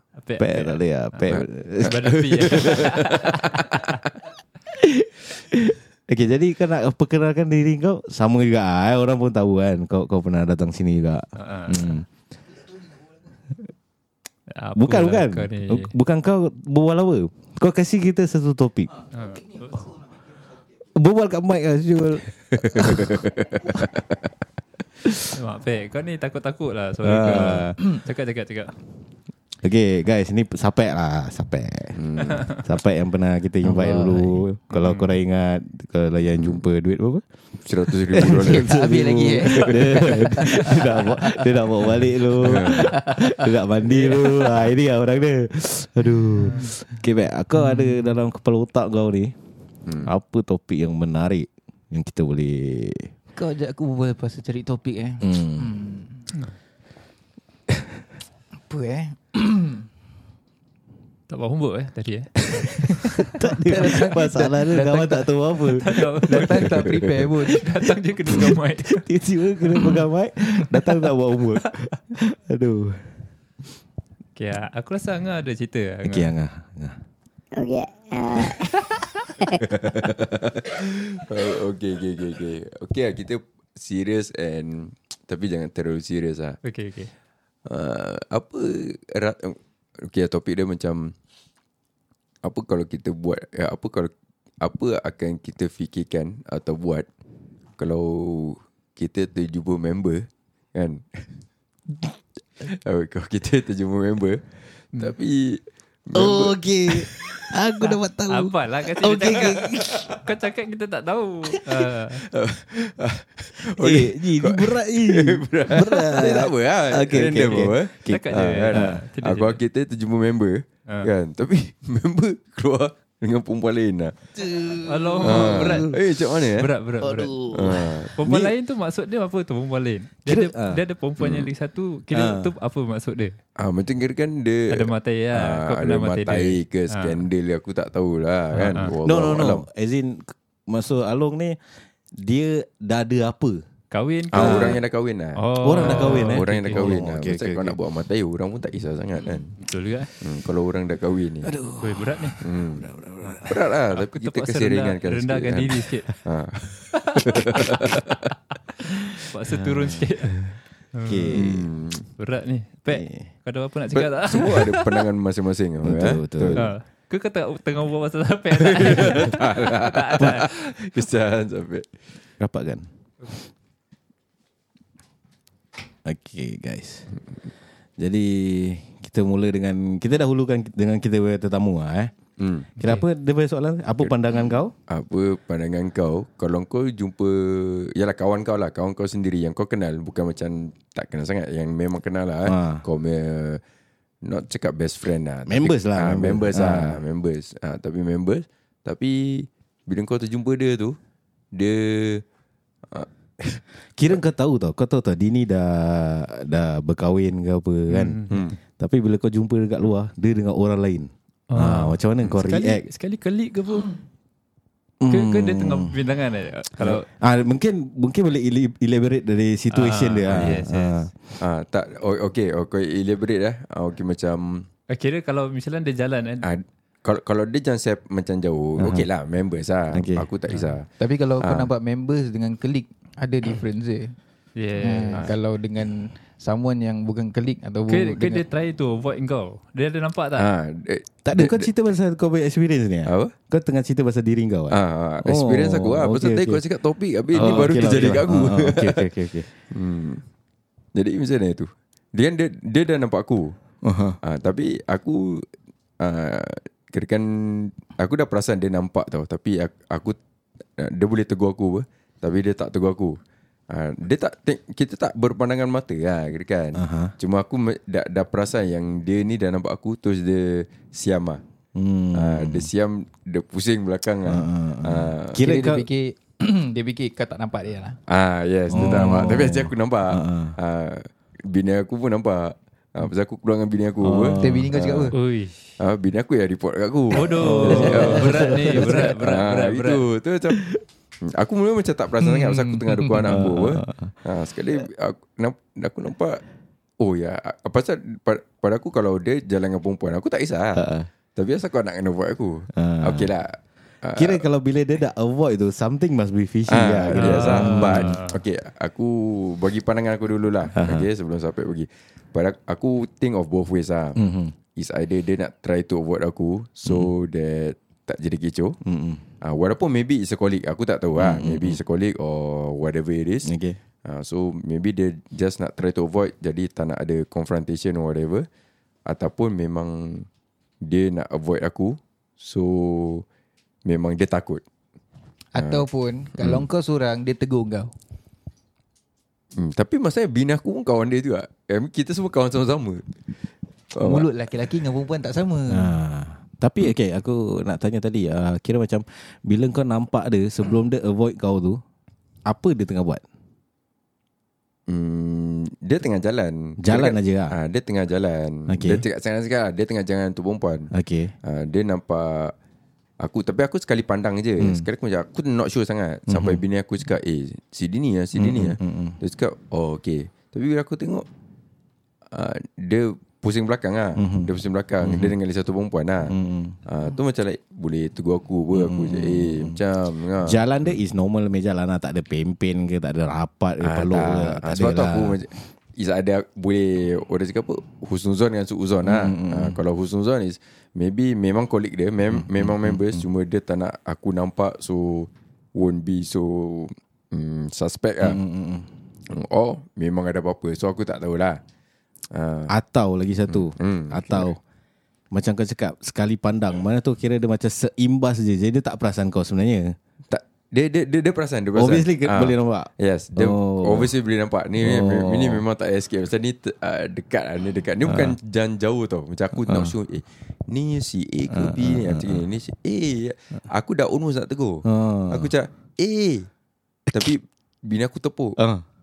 Pet, Pet tak boleh lah Pet Badan pi. Okay jadi kau nak perkenalkan diri kau Sama juga eh? Orang pun tahu kan Kau kau pernah datang sini juga hmm. Bukan bukan Buk- Bukan kau berbual apa Kau kasih kita satu topik Oh. Berbual kat mic lah Syul Mak Pet, kau ni takut-takut lah suara Ah. kau. Cakap, cakap, cakap. Okay guys Ni sapek lah Sapek Sapek yang pernah kita invite dulu Kalau korang ingat Kalau yang jumpa duit berapa 100 ribu dolar. Tak habis lagi eh. dia, dia, nak bawa, dia nak bawa balik lu Dia nak mandi lu ha, Ini lah orang dia Aduh Okay baik Kau ada dalam kepala otak kau ni Apa topik yang menarik Yang kita boleh Kau ajak aku berbual pasal cari topik eh. hmm. Apa eh? Tak buat homework eh tadi eh. Tak ada Masalah dia Kawan tak tahu apa Datang tak prepare pun. Datang je kena dengan mic. Tiba-tiba kena pegang mic Datang tak buat homework Aduh Okay, ah, aku rasa Angah ada cerita. Angah. Okay Angah Angah. Okey. Uh, Oh, Okey, okey, okey, okey. Okey lah, kita serious and tapi jangan terlalu serious lah. Okay, okay. Uh, apa ra- okey lah, topik dia macam apa kalau kita buat eh, apa kalau apa akan kita fikirkan atau buat kalau kita terjumpa member kan Ah, kalau kita terjumpa member Hmm. tapi Oh. member, Okey. Aku dapat tahu. Apalah lah kasi dia Okay, cakap. Kau cakap kita tak tahu. Ah. Eh, ni, ni berat ni. berat. tak apa lah Okay, okay, Random okay. apa Cakap kan? je. Ah, Ah, tidak kalau jadi. kita terjumpa member Ah. kan tapi member keluar dengan perempuan lain lah. Alamak, berat. Eh macam mana eh? Berat, berat, berat. Ah. Perempuan lain tu maksud dia apa tu perempuan lain? Dia Kira- ada, ah. dia ada perempuan yang lagi satu. Kira Ah. tu apa maksud dia? Ah macam kira kan dia Ada matai lah. Ah, Kau ada pernah matai dia. matai ke Ah. skandal aku tak tahulah kan. Wallahu No no alam. no. As in maksud Along ni dia dah ada apa? Kahwin ke? Ah, orang yang dah kahwin lah. Oh. Orang dah kahwin, eh? Orang yang dah Okay, kahwin okay. lah. Okay, Macam okay, kau okay. nak buat matai orang pun tak kisah sangat kan. Betul juga. eh? Hmm, kalau orang dah kahwin ni. Aduh. Weh, berat ni. Berat lah tapi Aku kita terpaksa kasi rendah- ringankan sikit. Rendahkan kan. diri sikit. Ah. Paksa turun Ah. sikit. Okay. Hmm. Berat ni. Pek, Eh. kau ada apa nak cakap But tak? Semua ada pandangan masing-masing kan, Betul, eh? betul. Ah. Kau kata tengah buat pasal pek tak? tak, tak. Kesian sampai Rapat kan? Okay guys. Jadi kita mula dengan kita dahulukan dengan kita punya tetamu lah eh. hmm. Kira apa dia punya soalan? Apa pandangan kau? Apa pandangan kau Kalau kau jumpa Yalah kawan kau lah Kawan kau sendiri Yang kau kenal Bukan macam Tak kenal sangat Yang memang kenal lah eh. Ha. Kau punya Not cakap best friend lah Tapi- Members lah, ah, members. Members lah Members Ah, Tapi members Tapi Bila kau terjumpa dia tu Dia ah, Kira kau tahu tau Kau tahu tau Dini dah Dah berkahwin ke apa kan hmm. Tapi bila kau jumpa dekat luar Dia dengan orang lain ha, Macam mana kau Eh, Sekali, react sekali kelik ke pun? Ke, ke dia Hmm. tengah bintangan eh? Kalau Ah, mungkin mungkin boleh eli- elaborate dari Ah, situation dia. ah. yes, yes. Ah. Ah, tak o- okay, okay elaborate eh. Ah, okay macam eh, Kira kalau misalnya dia jalan eh, ah, kalau kalau dia jangan sep, macam jauh. Uh-huh. Okay lah, members lah. Okay. Okay. Ha. Aku tak kisah. Tapi kalau kau nampak members dengan klik Ada difference eh yeah. Hmm. yeah. Kalau dengan Someone yang bukan klik Atau Ke, ke dengan, dia try to avoid kau Dia ada nampak tak? Ah, eh, Tak ada kau cerita pasal kau punya experience ni. ah? Apa? Kau tengah cerita pasal diri kau ah, ah. experience aku lah. Oh, Pasal okay, tadi okay. kau cakap topik habis ni baru okay lah, terjadi okay kat lah. aku. Ah, ah, okay, okay, okay, okay. Jadi macam mana tu? Dia kan dia, dia dah nampak aku. Uh-huh. Ah, tapi aku ah, kirakan aku dah perasan dia nampak tau tapi aku, aku ah, dia boleh tegur aku apa tapi dia tak tegur aku. Ah, dia tak te- kita tak berpandangan mata lah kirakan. Aha. Cuma aku me- dah, dah perasan yang dia ni dah nampak aku terus dia siam ah. Hmm. Ah, dia siam dia pusing belakang ah. Ah, Kira Kira, dia kau fikir Dia fikir kau tak nampak dia lah Ah yes Dia tak nampak Tapi actually aku nampak uh-uh. ah, Bini aku pun nampak ah, Pasal aku keluar dengan bini aku uh. apa. Tapi bini kau cakap apa Ui ah, Bini aku yang report kat aku Bodoh Berat ni Berat Oh. berat Ah, berat, berat. Itu Tu macam Aku mula macam tak perasan sangat Pasal aku tengah dukung anak aku apa. ah, Sekali aku, namp- aku nampak Oh ya ah, Pasal pa- pada aku Kalau dia jalan dengan perempuan Aku tak kisah Ah. Tapi asal kau nak kena buat aku Ah. Okay lah Ah, Kira kalau bila dia dah avoid tu Something must be fishy Ah, lah kira. yes, ah. But Okay Aku Bagi pandangan aku dululah uh-huh. Okay sebelum sampai pergi Pada aku Think of both ways lah mm-hmm. Is either Dia nak try to avoid aku So mm-hmm. that Tak jadi kecoh mm-hmm. ah, Walaupun maybe It's a colleague Aku tak tahu lah mm-hmm. Maybe it's a colleague Or whatever it is Okay Ah, so maybe dia just nak try to avoid Jadi tak nak ada confrontation or whatever Ataupun memang dia nak avoid aku So memang dia takut Ataupun Kalau kau seorang Dia tegur kau Hmm, tapi masalahnya bini aku pun kawan dia juga. Eh, kita semua kawan sama-sama. Faham tak? Mulut lelaki-lelaki dengan perempuan tak sama Ah. Tapi okay aku nak tanya tadi ah, Kira macam Bila kau nampak dia Sebelum dia avoid kau tu Apa dia tengah buat? Hmm, dia tengah jalan. Jalan dia aja lah. Ah, dia tengah jalan. Okay. Dia cakap sekarang sekarang dia tengah jalan untuk perempuan. Okay Ah, dia nampak aku tapi aku sekali pandang je. Hmm. Sekali aku macam aku not sure sangat sampai bini aku cakap, "Eh, si Dini ah, si Dini ah." Dia cakap, "Oh, okay." Tapi bila aku tengok ah, dia pusing belakang ah. Dia pusing belakang. Dia dengan lagi satu perempuan ah. Ah, tu macam like boleh tegur aku apa aku cakap, "Eh, macam ah." Jalan dia is normal meja jalan lah Tak ada pempen ke Tak ada rapat ke Ah, Peluk tak. ke Ah, Tak Sebab ada tu lah aku macam Is ada boleh orang cakap apa husnuzon dengan suuzon lah. Ah, kalau husnuzon is maybe memang colleague dia mem, memang members cuma dia tak nak aku nampak so won't be so mm, suspect lah. Or memang ada apa-apa so aku tak tahulah. Ah, Atau lagi satu hmm, Atau Macam kau cakap Sekali pandang Mana tu kira dia macam Seimbas je Jadi dia tak perasan kau sebenarnya tak dia dia dia, dia perasan dia perasan. Obviously ke- Ah. boleh nampak Yes dia Oh. oh. Obviously boleh nampak Ni oh. ni memang tak payah escape Pasal ni te- uh, dekat lah Ni dekat Ni Ah. bukan jalan jauh tau Macam aku nak sure Eh ni si A ke Ah, B ni Macam ni Ni si A Aku dah almost nak tegur Ah. Aku cakap A Tapi Bini aku tepuk Ah.